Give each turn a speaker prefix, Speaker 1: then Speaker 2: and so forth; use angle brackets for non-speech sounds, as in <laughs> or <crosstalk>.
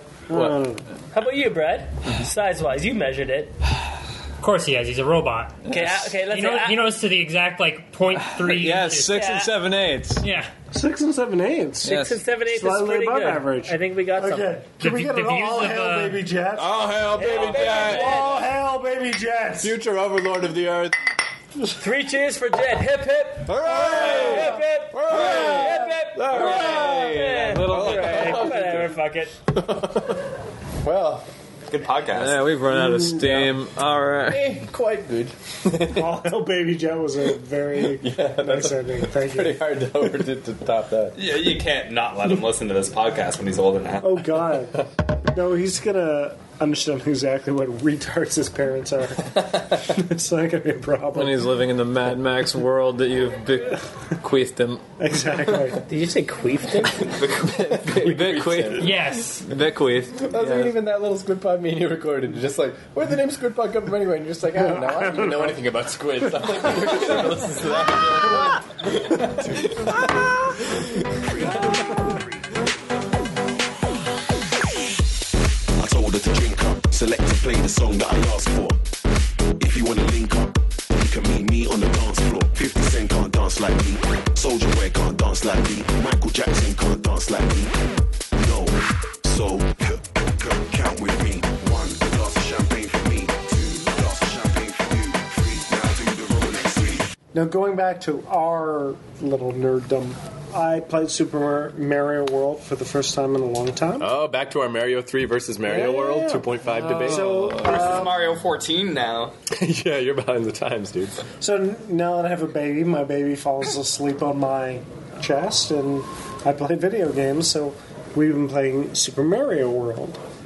Speaker 1: What?
Speaker 2: How about you, <sighs> Brad? Size wise, you measured it.
Speaker 3: Of course he has. He's a robot.
Speaker 2: Okay, I, okay, let's say
Speaker 3: He knows,
Speaker 2: I,
Speaker 3: he knows to the exact like point three.
Speaker 4: Yeah,
Speaker 3: inches.
Speaker 4: six
Speaker 2: Yeah.
Speaker 4: and seven eighths.
Speaker 3: Yeah.
Speaker 5: six and seven eighths.
Speaker 2: six and seven eighths is
Speaker 5: Slightly
Speaker 2: pretty
Speaker 5: above
Speaker 2: good.
Speaker 5: average.
Speaker 2: I think we got something.
Speaker 5: Okay, can we
Speaker 3: The-
Speaker 5: get
Speaker 3: the
Speaker 5: an all
Speaker 3: views of,
Speaker 5: hail
Speaker 3: uh,
Speaker 5: baby Jets?
Speaker 1: Oh hell, baby Jack,
Speaker 5: all hail baby Jets!
Speaker 1: future overlord of the earth.
Speaker 2: Three cheers for Jed. Hip hip.
Speaker 1: Hooray!
Speaker 2: Hip hip.
Speaker 1: Hooray!
Speaker 2: Hip hip.
Speaker 1: Hooray!
Speaker 2: Yeah, Hooray. Whatever, fuck it.
Speaker 1: Well,
Speaker 6: Good podcast.
Speaker 4: Yeah, we've run out of steam. All right.
Speaker 1: eh, quite <laughs> good.
Speaker 5: all hail baby Jet was a
Speaker 1: <laughs>
Speaker 5: very nice ending. Thank you.
Speaker 1: <laughs> Pretty hard
Speaker 4: <laughs>
Speaker 1: to over to, to top that.
Speaker 6: Yeah, you can't not let him listen to this podcast when he's old enough.
Speaker 5: Oh God, no, he's gonna understand exactly what retards his parents
Speaker 1: <laughs>
Speaker 5: are. it's not gonna be a
Speaker 4: When
Speaker 5: problem.
Speaker 4: he's living in the Mad Max world that you've bequeathed him.
Speaker 5: Exactly.
Speaker 2: Did you say queefed him?
Speaker 4: Bequeathed.
Speaker 3: Yes.
Speaker 4: Bequeathed.
Speaker 1: That wasn't even that little squid pod me and you recorded. You're just like, where'd the name squid pod come from anyway? And you're just like, I don't know. I don't even know anything about squids. <laughs> I'm like, "You're just gonna listen to that.
Speaker 7: I told her to drink up, select and play the song that I asked for. If you wanna link up, then you can meet me on the dance floor. 50 Cent can't dance like me, Soldier Boy can't dance like me, Michael Jackson can't dance like me. No, so <laughs> c- c- c- count with me. One glass of champagne for me, two glass of champagne for you, three now do the Rolex. Three.
Speaker 5: Now, going back to our little nerddom, I played Super Mario World for the first time in a long time.
Speaker 1: Oh, back to our Mario 3 versus Mario
Speaker 5: Yeah,
Speaker 1: World
Speaker 5: yeah, yeah.
Speaker 1: 2.5 debate.
Speaker 5: So, uh,
Speaker 6: This
Speaker 1: um,
Speaker 6: is Mario 14 now.
Speaker 1: <laughs> yeah, you're behind the times, dude.
Speaker 5: So n- now that I have a baby, my baby falls asleep on my chest, and I play video games. So we've been playing Super Mario World,